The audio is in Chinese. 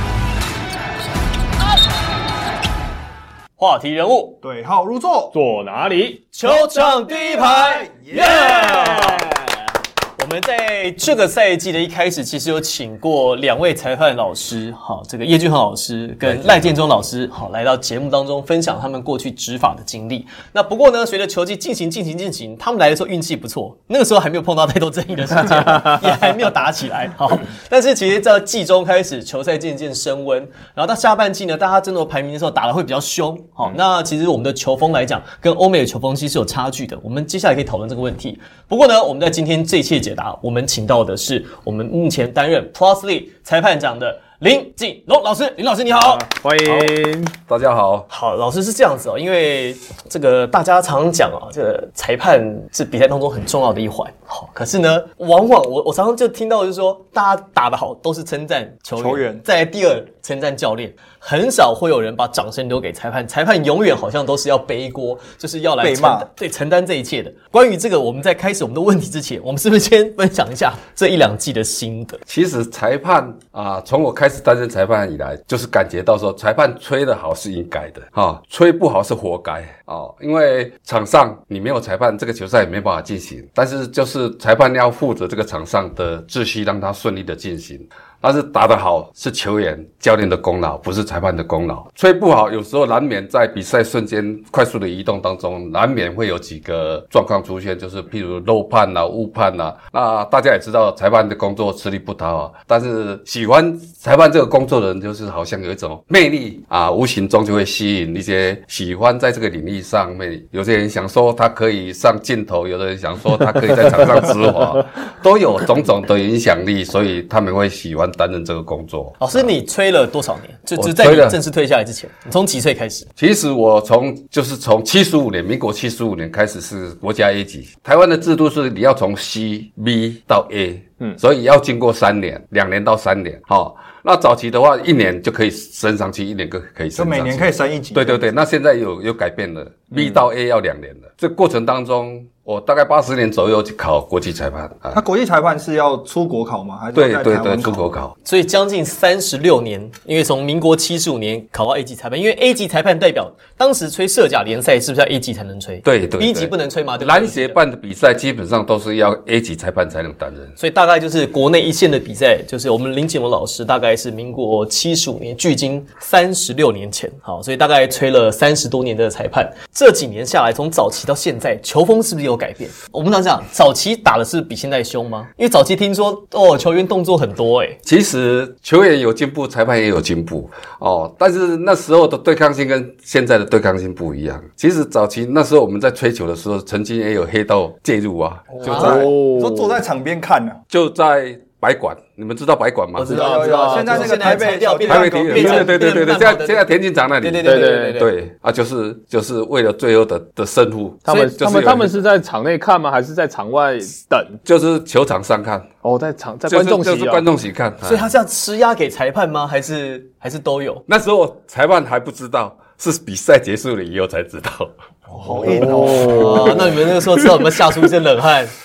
话题人物对号入座。坐哪里？球场第一排，耶！我们在这个赛季的一开始，其实有请过两位裁判老师，好，这个叶俊豪老师跟赖建中老师，好，来到节目当中分享他们过去执法的经历。那不过呢，随着球季进行进行进行，他们来的时候运气不错，那个时候还没有碰到太多争议的事 件，也还没有打起来，好。但是其实到季中开始，球赛渐渐升温，然后到下半季呢，大家争夺排名的时候打的会比较凶，好、那其实我们的球风来讲，跟欧美的球风其实是有差距的。我们接下来可以讨论这个问题。不过呢，我们在今天这一期的解答，我们请到的是我们目前担任 Plusly 裁判长的林锦龙老师。林老师你好。欢迎。大家好，好，老师是这样子哦，因为这个大家常常讲啊、这个裁判是比赛当中很重要的一环。好，可是呢，往往我我常常就听到就是说，大家打得好都是称赞球员，球员再来第二称赞教练，很少会有人把掌声留给裁判，裁判永远好像都是要背一锅，就是要来被承担骂对承担这一切的。关于这个，我们在开始我们的问题之前，我们是不是先分享一下这一两季的心得？其实裁判啊，从我开始担任裁判以来，就是感觉到说，裁判吹得好是应该的，哈、吹不好是活该哦。因为场上你没有裁判，这个球赛也没办法进行。但是就是裁判要负责这个场上的秩序，让它顺利的进行。但是打得好是球员、教练的功劳，不是裁判的功劳。吹不好，有时候难免在比赛瞬间快速的移动当中，难免会有几个状况出现，就是譬如漏判啦、误判啦、那大家也知道，裁判的工作吃力不讨好，但是喜欢裁判这个工作的人，就是好像有一种魅力啊，无形中就会吸引一些喜欢在这个领域上面。有些人想说他可以上镜头，有的人想说他可以在场上直滑，都有种种的影响力，所以他们会喜欢担任这个工作。老师，你吹了多少年？就我就在你吹了正式退下来之前，你从几岁开始？其实我从就是从七十五年，民国七十五年开始是国家 A 级。台湾的制度是你要从 C、B 到 A，嗯，所以要经过三年，两年到三年。好、那早期的话，一年就可以升上去，一年就可以就升上去。每年可以升一级，对对对，那现在有有改变了，B 到 A 要两年了。这过程当中，我大概八十年左右去考国际裁判啊他，国际裁判是要出国考吗？还是对要在对台对，湾出考？国考。所以将近三十六年，因为从民国七十五年考到 A 级裁判，因为 A 级裁判代表当时吹射甲联赛是不是要 A 级才能吹？对对对，B 级不能吹嘛，对吧？篮协办的比赛基本上都是要 A 级裁判才能担任。所以大概就是国内一线的比赛，就是我们林景文老师大概是民国七十五年，距今三十六年前，好，所以大概吹了三十多年的裁判。这几年下来，从早期到现在，球风是不是有改变？我们常讲，早期打的是比现在凶吗？因为早期听说哦，球员动作很多、哎诶，其实球员有进步，裁判也有进步哦。但是那时候的对抗性跟现在的对抗性不一样。其实早期那时候我们在吹球的时候，曾经也有黑道介入啊，就坐在、在哦说坐在场边看啊呢。就在白馆，你们知道白馆吗？我知有道，有我啊知道，现在那个台北拆掉变台成北体育，变对成对对对对，变现在成现在田径场那里，对对对对对对对。对啊，就是就是为了最后的的胜负，他们所以他就是们有他们是在场内看吗？还是在场外等？就是球场上看，哦，在场在就是观众就席是啊观。众席看，所啊以他是要施压给裁判吗？还是还是都有？那时候裁判还不知道，是比赛结束了以后才知道。 好硬哦！哦，那你们那个时候知道有没有吓出一身冷汗？